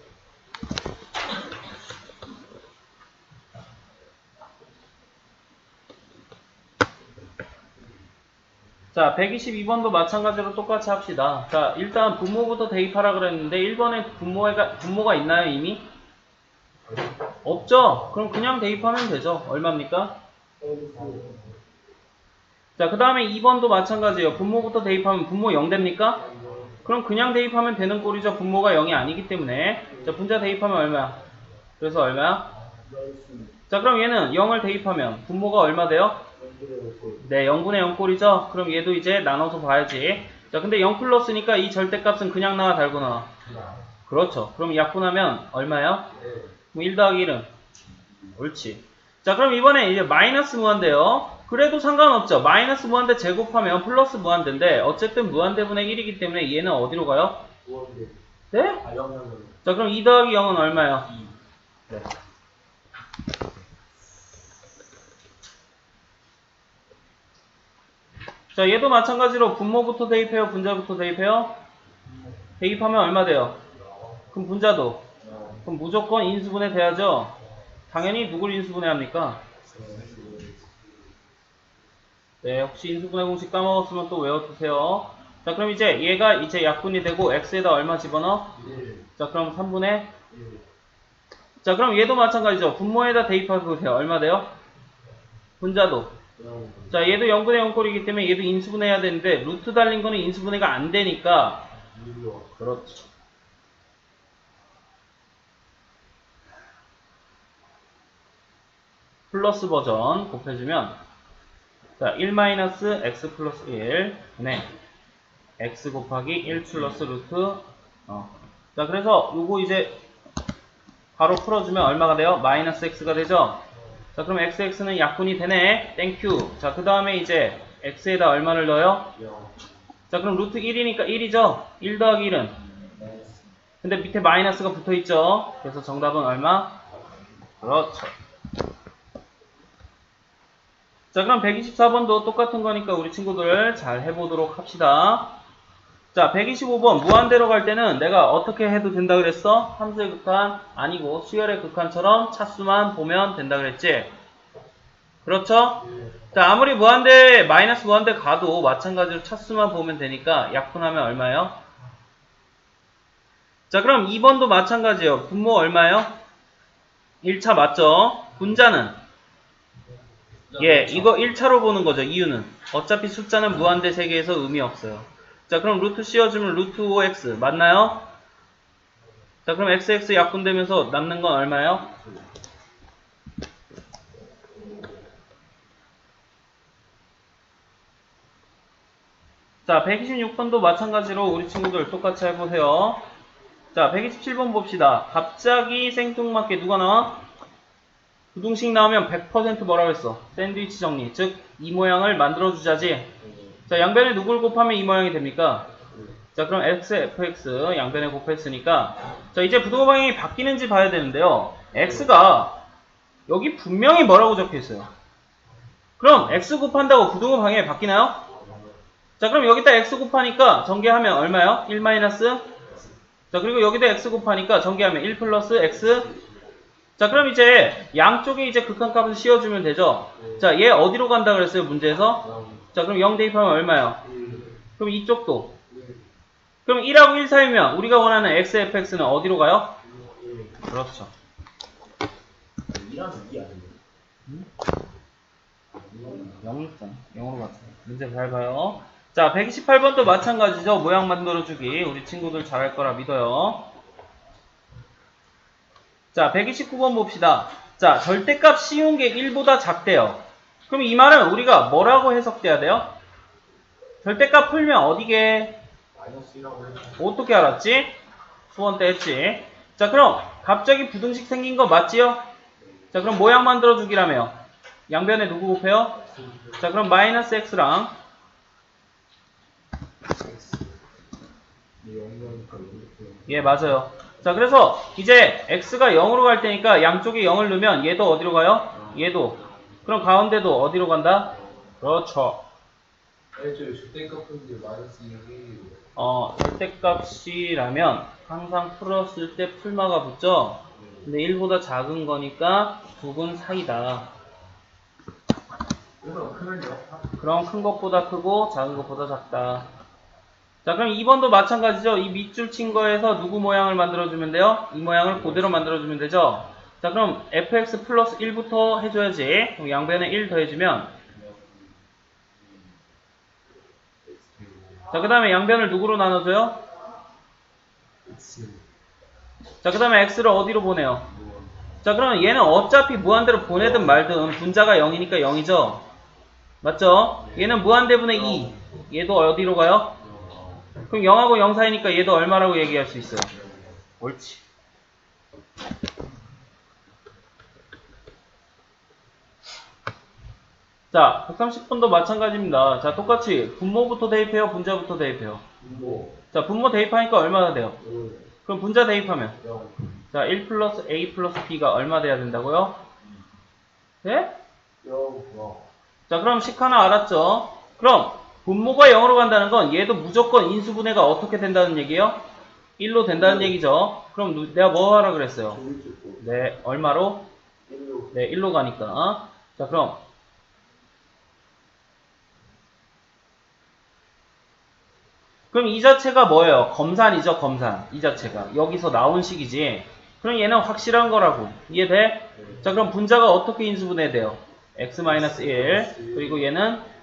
자, 122번도 마찬가지로 똑같이 합시다. 자, 일단 분모부터 대입하라 그랬는데 1번에 분모가, 분모가 있나요, 이미? 없죠? 그럼 그냥 대입하면 되죠. 얼마입니까? 자, 그 다음에 2번도 마찬가지예요. 분모부터 대입하면 분모 0 됩니까? 그럼 그냥 대입하면 되는 꼴이죠. 분모가 0이 아니기 때문에. 자, 분자 대입하면 얼마야? 그래서 얼마야? 자, 그럼 얘는 0을 대입하면 분모가 얼마 돼요? 네, 0분의 0 꼴이죠? 그럼 얘도 이제 나눠서 봐야지. 자, 근데 0 플러스니까 이 절대값은 그냥 나와 달고 나와. 그렇죠. 그럼 약분하면 얼마요? 뭐1 더하기 1은? 옳지. 자, 그럼 이번에 이제 마이너스 무한대요. 그래도 상관없죠. 마이너스 무한대 제곱하면 플러스 무한대인데 어쨌든 무한대분의 1이기 때문에 얘는 어디로 가요? 네? 자, 그럼 2 더하기 0은 얼마요? 네. 자, 얘도 마찬가지로 분모부터 대입해요? 분자부터 대입해요? 대입하면 얼마 돼요? 그럼 분자도? 그럼 무조건 인수분해 돼야죠? 당연히 누굴 인수분해 합니까? 네, 혹시 인수분해 공식 까먹었으면 또 외워두세요. 자, 그럼 이제 얘가 이제 약분이 되고 x에다 얼마 집어넣어? 자, 그럼 3분의 자, 그럼 얘도 마찬가지죠. 분모에다 대입해 보세요. 얼마 돼요? 분자도. 자, 얘도 0분의 0꼴이기 때문에 얘도 인수분해해야 되는데 루트 달린 거는 인수분해가 안 되니까 그렇죠. 플러스 버전 곱해주면 자, 1 x 플러스 1 분의 x 곱하기 1 플러스 루트 어. 자, 그래서 요거 이제 바로 풀어주면 얼마가 돼요? 마이너스 x가 되죠? 자, 그럼 xx는 약분이 되네. 땡큐. 자, 그 다음에 이제 x에다 얼마를 넣어요? 자, 그럼 루트 1이니까 1이죠? 1 더하기 1은? 근데 밑에 마이너스가 붙어 있죠? 그래서 정답은 얼마? 그렇죠. 자, 그럼 124번도 똑같은 거니까 우리 친구들 잘 해보도록 합시다. 자, 125번 무한대로 갈 때는 내가 어떻게 해도 된다 그랬어? 함수의 극한 아니고 수열의 극한처럼 차수만 보면 된다 그랬지? 그렇죠? 자, 아무리 무한대, 마이너스 무한대 가도 마찬가지로 차수만 보면 되니까 약분하면 얼마예요? 자, 그럼 2번도 마찬가지예요. 분모 얼마예요? 1차 맞죠? 분자는? 예, 이거 1차로 보는 거죠. 이유는 어차피 숫자는 무한대 세계에서 의미 없어요. 자, 그럼 루트 씌워주면 루트 5x 맞나요? 자, 그럼 xx 약분되면서 남는 건 얼마예요? 자, 126번도 마찬가지로 우리 친구들 똑같이 해보세요. 자, 127번 봅시다. 갑자기 생뚱맞게 누가 나와? 부등식 나오면 100% 뭐라고 했어? 샌드위치 정리. 즉, 이 모양을 만들어주자지. 자, 양변에 누굴 곱하면 이 모양이 됩니까? 자, 그럼 x, fx 양변에 곱했으니까 자, 이제 부등호 방향이 바뀌는지 봐야 되는데요. x가 여기 분명히 뭐라고 적혀 있어요? 그럼 x 곱한다고 부등호 방향이 바뀌나요? 자, 그럼 여기다 x 곱하니까 전개하면 얼마요? 1 마이너스 자, 그리고 여기다 x 곱하니까 전개하면 1 플러스 x 자, 그럼 이제 양쪽에 이제 극한값을 씌워주면 되죠? 자, 얘 어디로 간다 그랬어요, 문제에서? 자, 그럼 0 대입하면 얼마요? 그럼 이쪽도. 그럼 1하고 1 사이면 우리가 원하는 x, fx는 어디로 가요? 그렇죠. 0 있잖아. 0으로 갔어. 문제 잘 봐요. 자, 128번도 마찬가지죠. 모양 만들어주기. 우리 친구들 잘할 거라 믿어요. 자, 129번 봅시다. 자, 절대값 씌운 게 1보다 작대요. 그럼 이 말은 우리가 뭐라고 해석돼야 돼요? 절대값 풀면 어디게? 어떻게 알았지? 수원 때 했지. 자, 그럼 갑자기 부등식 생긴 거 맞지요? 자, 그럼 모양 만들어 주기라며. 양변에 누구 곱해요? 자, 그럼 마이너스 x랑 예, 맞아요. 자, 그래서 이제 x가 0으로 갈 테니까 양쪽에 0을 넣으면 얘도 어디로 가요? 얘도. 그럼 가운데도 어디로 간다? 그렇죠. 저 주택값인데 마이너스 1이 어, 절대값이라면 항상 풀었을 때 풀마가 붙죠? 근데 1보다 작은 거니까 두근 사이다. 그래서 크면요? 그럼 큰 것보다 크고 작은 것보다 작다. 자, 그럼 2번도 마찬가지죠. 이 밑줄 친 거에서 누구 모양을 만들어주면 돼요? 이 모양을 그대로 만들어주면 되죠. 자, 그럼 fx 플러스 1부터 해줘야지. 그럼 양변에 1 더해주면 자, 그 다음에 양변을 누구로 나눠줘요? 자, 그 다음에 x를 어디로 보내요? 자, 그러면 얘는 어차피 무한대로 보내든 말든 분자가 0이니까 0이죠? 맞죠? 얘는 무한대분의 2. 얘도 어디로 가요? 그럼 0하고 0 사이니까 얘도 얼마라고 얘기할 수 있어요? 옳지. 자, 130번도 마찬가지입니다. 자, 똑같이 분모부터 대입해요? 분자부터 대입해요? 분모 자, 분모 대입하니까 얼마나 돼요? 0 그럼 분자 대입하면? 0 자, 1 플러스 a 플러스 b가 얼마 돼야 된다고요? 네? 0 0 자, 그럼 식 하나 알았죠? 그럼 분모가 0으로 간다는 건 얘도 무조건 인수분해가 어떻게 된다는 얘기예요? 1로 된다는 얘기죠. 그럼 누- 내가 뭐 하라 그랬어요? 네, 얼마로? 1로 네, 1로 가니까. 자, 그럼 그럼 이 자체가 뭐예요? 검산이죠, 검산. 이 자체가. 여기서 나온 식이지. 그럼 얘는 확실한 거라고. 이해돼? 자, 그럼 분자가 어떻게 인수분해돼요? x-1 그리고 얘는